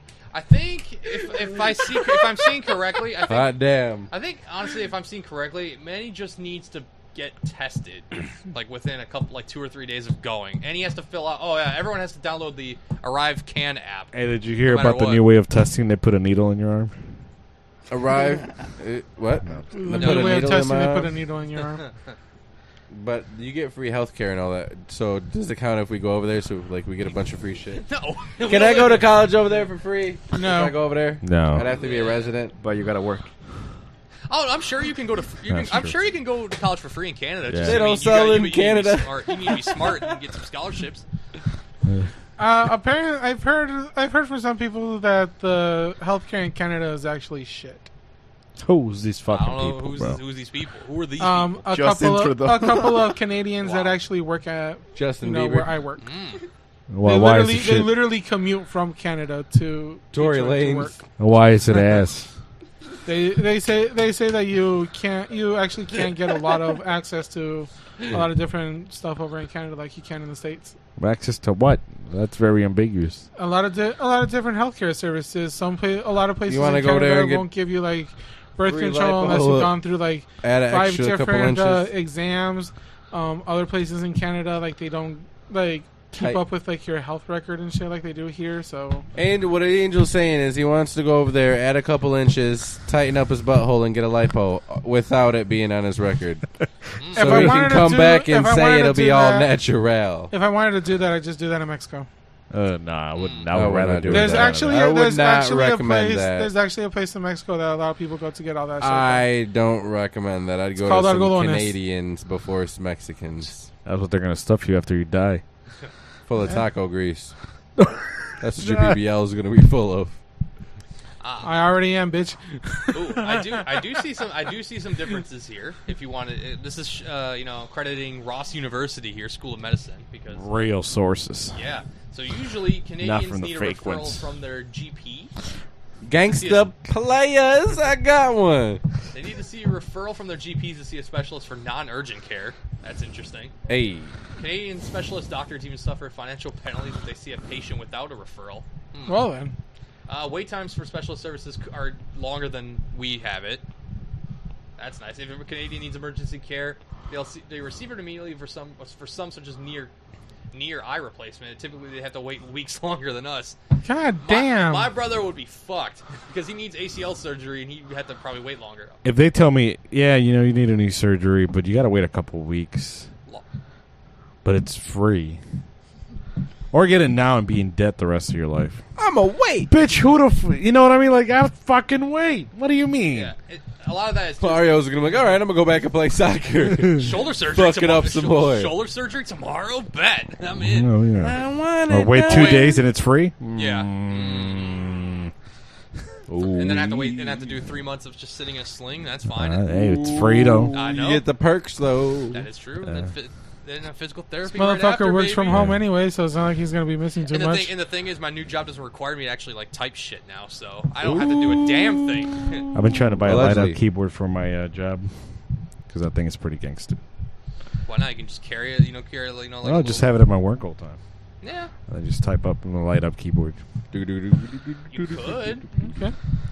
I think if, if I see if I'm seeing correctly, I think Hot damn. I think honestly, if I'm seeing correctly, Manny just needs to get tested, like within a couple, like two or three days of going, and he has to fill out. Oh yeah, everyone has to download the Arrive Can app. hey, did you hear No matter about the what. new way of testing? They put a needle in your arm. Arrive. uh, what? They They put a way of needle in testing, my they arm? put a needle in your arm. But you get free healthcare and all that. So does it count if we go over there? So like we get a bunch of free shit. No, Can I go to college over there for free? No. If I go over there, No. I'd have to be a resident. But you gotta work. Oh, I'm sure you can go to. You can, That's I'm true. sure you can go to college for free in Canada. Just, They I mean, don't you sell gotta- in you, you need to be Canada. smart- You need to be smart and get some scholarships. Uh, apparently, I've heard I've heard from some people that the healthcare in Canada is actually shit. Who's these I fucking don't know people, who's, bro? who's these people. Who are these Um, a Just couple of, intro- a couple of Canadians that actually work at you Justin know Bieber. where I work. Why, they why is literally it they shit? literally commute from Canada to Detroit Tory to Lanez. work. Why is it ass? They they say they say that you can't you actually can't get a lot of access to a lot of different stuff over in Canada like you can in the states. Access to what? That's very ambiguous. A lot of di- a lot of different healthcare services. Some pla- a lot of places You in wanna Canada go there and get won't give you like birth free control unless lipo- you've gone through like Add an five extra couple different inches. uh, exams. Um, other places in Canada, like they don't like keep Tight. up with like your health record and shit like they do here. So and what Angel's saying is he wants to go over there, add a couple inches, tighten up his butthole, and get a lipo uh, without it being on his record. so I he wanted to can come do- back if and I wanted say to it'll do be all that- natural. if I wanted to do that, I'd just do that in Mexico. Uh, nah, I wouldn't. No, I would we're rather not do doing it. There's that. than- actually I would there's not actually a recommend place that. there's actually a place in Mexico that a lot of people go to get all that. shit. I don't recommend that. I'd go called to some algodones. Canadians before s- Mexicans. That's what they're gonna stuff you after you die. Full of taco grease. That's what your BBL is going to be full of. I already am, bitch. Ooh, I do. I do see some. I do see some differences here. If you want to, this is uh, you know crediting Ross University here, School of Medicine, because Real sources. yeah. So usually Canadians from the need a fake referral ones. from their GP. Gangsta players, I got one. They need to see a referral from their GPs to see a specialist for non-urgent care. That's interesting. Hey, Canadian specialist doctors even suffer financial penalties if they see a patient without a referral. well then, Uh, wait times for specialist services c- are longer than we have it. That's nice. If a Canadian needs emergency care, they'll see, they receive it immediately for some for some such as near near eye replacement. Typically, they have to wait weeks longer than us. god My- damn. my, brother would be fucked because he needs ACL surgery and he had to probably wait longer. If they tell me, yeah, you know, you need a knee surgery, but you gotta wait a couple weeks, Lo- but it's free, or get it now and be in debt the rest of your life. I'm awake. Bitch, who the, f- you know what I mean? Like, I fucking wait. What do you mean? Yeah, it, a lot of that is just Mario's going to be like, all right, I'm going to go back and play soccer. shoulder surgery. Fuck it tomorrow- up some shou- more. Shoulder surgery tomorrow. Bet I'm in. Oh, yeah. want Or wait two Wait. days and it's free? Yeah. Mm. And then I have to wait and have to do three months of just sitting in a sling. That's fine. Uh, hey, it's free though. I know. You get the perks, though. That is true. Uh. Then phy- then a physical therapy. right Motherfucker after, works baby. from home anyway, so it's not like he's gonna be missing too And the, much. thing, and the thing is, my new job doesn't require me to actually like type shit now, so I don't have to do a damn thing. I've been trying to buy a light up Allegedly. keyboard for my uh, job because I think it's pretty gangster. Why not? You can just carry it. You know, carry it, you know. Like I'll a just little- have it at my work all the time. Yeah, I just type up in the light up keyboard. you could. Okay.